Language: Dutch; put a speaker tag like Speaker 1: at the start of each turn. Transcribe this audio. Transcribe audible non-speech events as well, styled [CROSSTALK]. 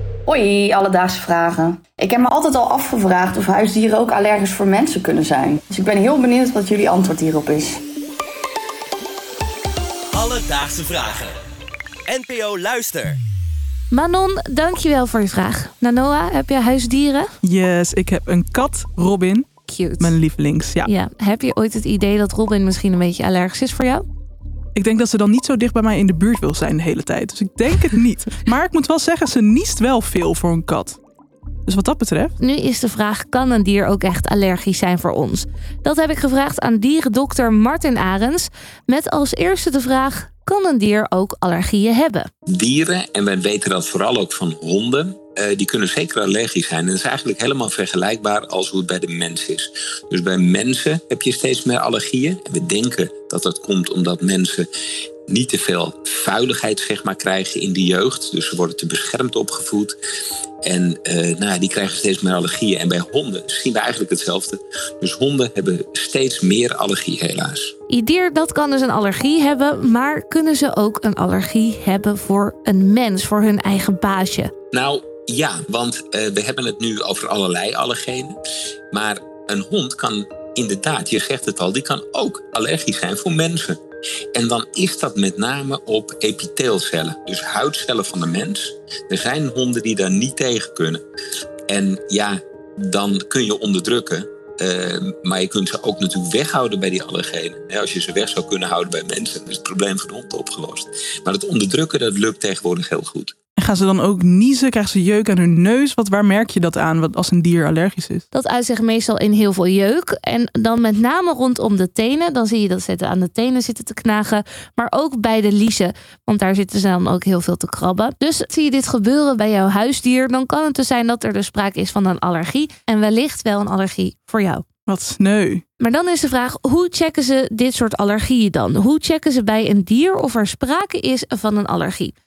Speaker 1: Hoi, alledaagse vragen. Ik heb me altijd al afgevraagd of huisdieren ook allergisch voor mensen kunnen zijn. Dus ik ben heel benieuwd wat jullie antwoord hierop is.
Speaker 2: Alledaagse vragen. NPO Luister.
Speaker 3: Manon, dankjewel voor je vraag. Nanoa, heb je huisdieren?
Speaker 4: Yes, ik heb een kat, Robin.
Speaker 3: Cute.
Speaker 4: Mijn lievelings, ja.
Speaker 3: Ja, heb je ooit het idee dat Robin misschien een beetje allergisch is voor jou?
Speaker 4: Ik denk dat ze dan niet zo dicht bij mij in de buurt wil zijn de hele tijd. Dus ik denk het niet. [LAUGHS] Maar ik moet wel zeggen, ze niest wel veel voor een kat. Dus wat dat betreft...
Speaker 3: Nu is de vraag, kan een dier ook echt allergisch zijn voor ons? Dat heb ik gevraagd aan dierendokter Martin Arends. Met als eerste de vraag, kan een dier ook allergieën hebben?
Speaker 5: Dieren, en wij weten dat vooral ook van honden, uh, die kunnen zeker allergisch zijn. En dat is eigenlijk helemaal vergelijkbaar als hoe het bij de mens is. Dus bij mensen heb je steeds meer allergieën. En we denken dat dat komt omdat mensen niet te veel vuiligheid zeg maar, krijgen in de jeugd. Dus ze worden te beschermd opgevoed. En uh, nou, die krijgen steeds meer allergieën. En bij honden zien we eigenlijk hetzelfde. Dus honden hebben steeds meer allergie, helaas.
Speaker 3: Ieder dat kan dus een allergie hebben, maar kunnen ze ook een allergie hebben voor een mens, voor hun eigen baasje?
Speaker 5: Nou ja, want uh, we hebben het nu over allerlei allergenen. Maar een hond kan inderdaad, je zegt het al, die kan ook allergisch zijn voor mensen. En dan is dat met name op epiteelcellen, dus huidcellen van de mens. Er zijn honden die daar niet tegen kunnen. En ja, dan kun je onderdrukken. Uh, maar je kunt ze ook natuurlijk weghouden bij die allergenen. Als je ze weg zou kunnen houden bij mensen, is het probleem van de hond opgelost. Maar het onderdrukken, dat lukt tegenwoordig heel goed.
Speaker 4: Gaan ze dan ook niezen? Krijgen ze jeuk aan hun neus? Wat, waar merk je dat aan wat als een dier allergisch is?
Speaker 3: Dat uit zich meestal in heel veel jeuk. En dan met name rondom de tenen. Dan zie je dat ze aan de tenen zitten te knagen. Maar ook bij de liezen. Want daar zitten ze dan ook heel veel te krabben. Dus zie je dit gebeuren bij jouw huisdier. Dan kan het dus zijn dat er dus sprake is van een allergie. En wellicht wel een allergie voor jou.
Speaker 4: Wat sneu.
Speaker 3: Maar dan is de vraag, hoe checken ze dit soort allergieën dan? Hoe checken ze bij een dier of er sprake is van een allergie?